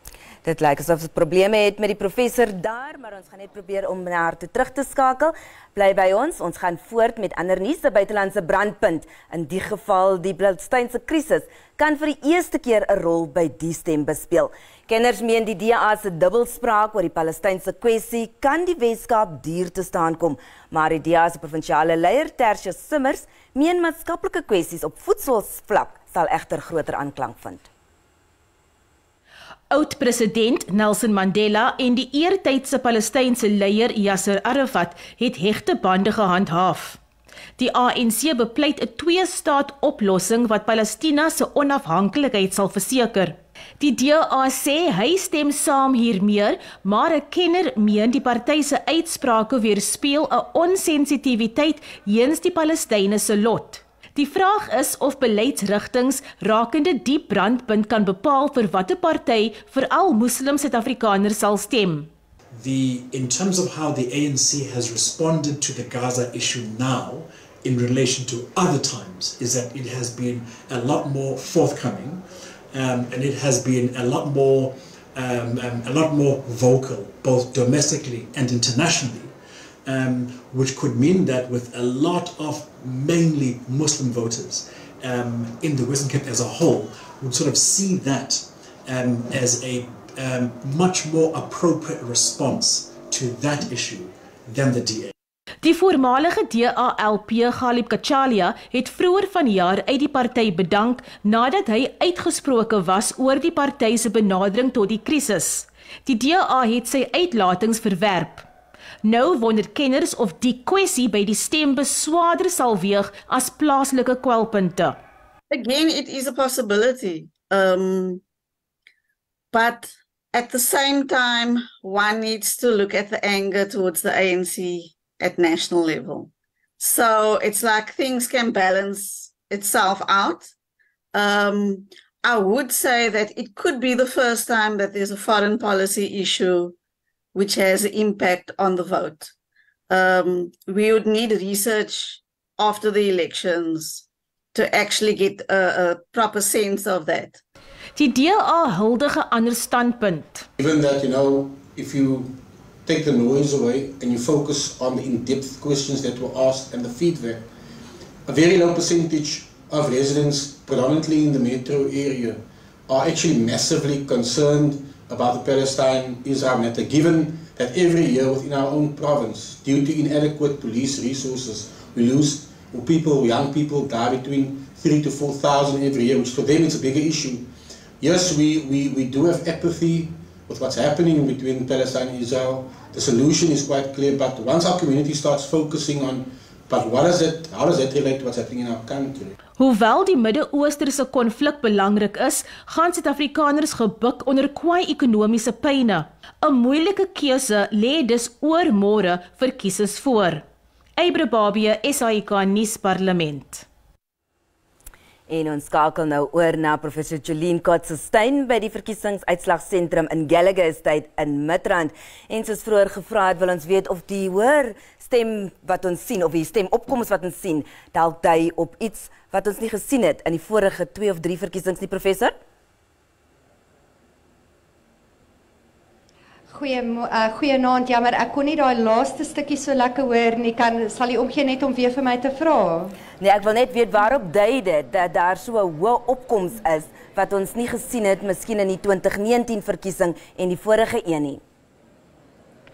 Dit lyk asof ons probleme het met die professor daar, maar ons gaan net probeer om na haar toe terug te skakel. Bly by ons. Ons gaan voort met ander nuus, 'n buitelandse brandpunt. In die geval die Bloudsteinse krisis kan vir die eerste keer 'n rol by die stem bespeel. Kenners meen die DA se dubbelspraak oor die Palestynse kwessie kan die Weskaap duur te staan kom, maar die DA se provinsiale leier Tertius Simmers meen maatskaplike kwessies op voedselvlak sal egter groter aanklank vind. Oud-president Nelson Mandela en die eertydse Palestynse leier Yasser Arafat het hegte bande gehandhaaf. Die ANC bepleit 'n twee-staat-oplossing wat Palestina se onafhanklikheid sal verseker. Die DA sê hy stem saam hiermee, maar 'n kenner meen die party se uitsprake weerspieël 'n onsensitiwiteit teenoor die Palestynë se lot. Die vraag is of beleidsrigtinge rakende die brandpunt kan bepaal vir watter party veral Muslim Suid-Afrikaners sal stem. The in terms of how the ANC has responded to the Gaza issue now in relation to other times is that it has been a lot more forthcoming um, and it has been a lot more um, um, a lot more vocal both domestically and internationally um, which could mean that with a lot of mainly Muslim voters um, in the Western Cape as a whole, would sort of see that um, as a um, much more appropriate response to that issue than the DA. Die voormalige DALP Galip Kachalia het vroeër vanjaar uit die party bedank nadat hy uitgesproke was oor die party se benadering tot die krisis. Die DA het sy uitlatings verwerp. Nou wonder kenners of die kwessie by die stembus swaarder sal weeg as plaaslike kwelpunte. Again, it is a possibility. Um, but at the same time, one needs to look at the anger towards the ANC at national level. So it's like things can balance itself out. Um, I would say that it could be the first time that there's a foreign policy issue which has impact on the vote. Um, we would need research after the elections to actually get a, a proper sense of that. Die DA huldige ander standpunt. Given that you know if you take the noise away and you focus on the in-depth questions that were asked and the feedback, a very low percentage of residents, predominantly in the metro area, are actually massively concerned about the Palestine-Israel matter, given that every year within our own province, due to inadequate police resources, we lose people, young people die between three to 4,000 every year, which for them is a bigger issue. Yes, we, we, we do have apathy with what's happening between Palestine and Israel. The solution is quite clear, but once our community starts focusing on But what is it? How does that relate to what's happening in our country? Hoewel die Midde-Oosterse konflik belangrik is, gaan Suid-Afrikaners gebuk onder kwai ekonomiese pyne. 'n Moeilike keuse lê dus oor môre vir kiesers voor. Eybre Babie, SAK nuus parlement. En ons skakel nou oor na professor Jolien Kotzstein by die verkiesingsuitslagsentrum in Gallagher Estate in Midrand. En soos vroeër gevra het, wil ons weet of die hoor stem wat ons sien of die stemopkomste wat ons sien, dalk dui op iets wat ons nie gesien het in die vorige 2 of 3 verkiesings nie, professor? Goeie uh, goeie naand. Jammer, ek kon nie daai laaste stukkie so lekker hoor nie. Kan sal jy omgee net om weer vir my te vra? Nee, ek wil net weet waarop dui dit dat daar so 'n hoë opkoms is wat ons nie gesien het miskien in die 2019 verkiesing en die vorige een nie.